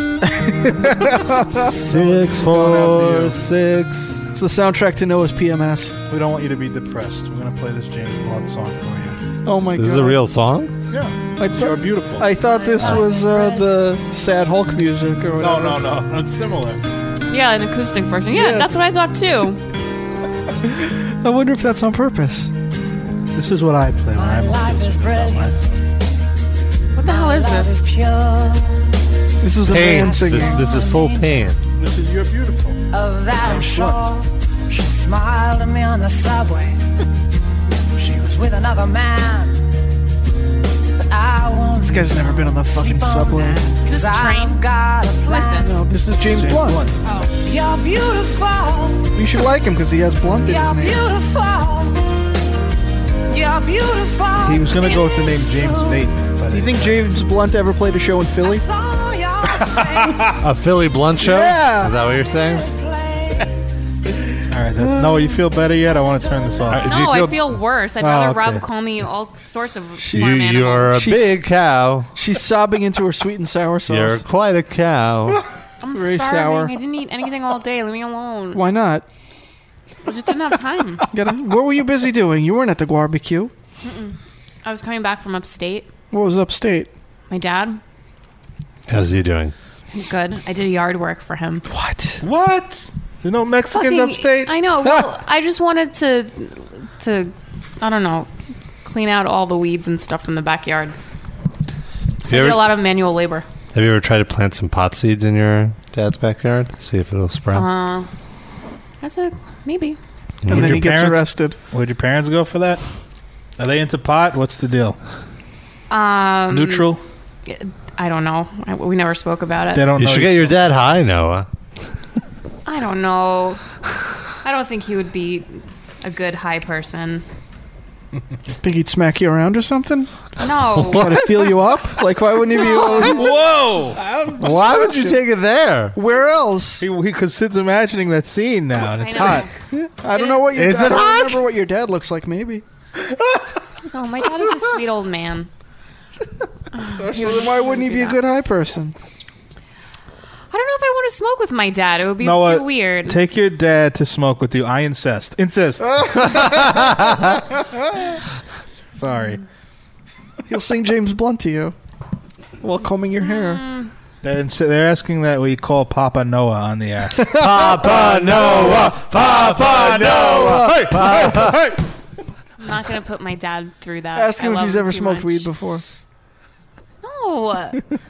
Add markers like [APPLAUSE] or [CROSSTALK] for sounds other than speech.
Six, out to four, you. six. It's the soundtrack to Noah's PMS. We don't want you to be depressed. We're gonna play this James Blunt song for Oh my god! This is a real song? you. Yeah, I, you're thought beautiful. I thought this was uh, the sad Hulk music or whatever. no, no, no. It's similar. Yeah, an acoustic version. Yeah, Yeah. that's what I thought too. I wonder if that's on purpose. This is what I play when I'm on this without license. What the hell is this? This is a Pain. man This, singing. this is full pain. This is you're beautiful. Of that I'm sure. She smiled at me on the [LAUGHS] subway. she was with another man. But I won't this guy's never been on the fucking sleep on subway. that, Is this 'cause train? I've got a Who is plan. this? No, this is James, Blunt. You're beautiful. You should like him because he has Blunt in his You're name. beautiful. You're beautiful. He was gonna go with the name It's James true. Maiden, but Do you think James Blunt ever played a show in I Philly? saw [LAUGHS] your A Philly blunt show? Yeah. Is that what you're saying? face play. all right. That, no, you feel better yet? I want to turn this off. Alright. Do you No, I feel- feel worse. I'd rather okay. Rob call me all sorts of You, farm you're a animals. She's- big cow. She's sobbing into her sweet and sour sauce. You're quite a cow. I'm very starving. sour. I didn't eat anything all day. Leave me alone. Why not? I just didn't have time. Get him. What were you busy doing? You weren't at the barbecue. I was coming back from upstate. What was upstate? My dad, [LAUGHS] How's he doing? good. I did yard work for him. What? What? There's no Mexicans Fucking- upstate. I know. [LAUGHS] Well, I just wanted to, to, I don't know, clean out all the weeds and stuff from the backyard. Have So you, I did ever, a lot of manual labor. have you ever tried to plant some pot seeds in your dad's backyard? See if it'll sprout. Uh, that's a maybe. And Would then your he gets parents- arrested. Would your parents go for that? Are they into pot? What's the deal? Um, Neutral. I don't know. I, we never spoke about They it. don't. You know should get your dad high, Noah. I don't know. I don't think he would be a good high person. Think he'd smack you around or something? [LAUGHS] No. Try to feel you up? Like, why wouldn't he be? Whoa! Why would you take it there? Where else? he, he cause Sid's imagining that scene now, and it's I know. hot. I don't know what your Is it dad, I don't hot? remember what your dad looks like. Maybe. No, my dad is a sweet old man. So then why wouldn't he be a good high person? I don't know if I want to smoke with my dad. It would be No, too uh, weird. Take your dad to smoke with you. I incest. Insist. [LAUGHS] Sorry. He'll sing James Blunt to you while combing your Mm, hair. They're, ins- they're asking that we call Papa Noah on the [LAUGHS] air. Papa Noah, Papa Noah. Hey, hey, hey. I'm not going to put my dad through that. Ask I him if love he's ever too smoked much. weed before. No.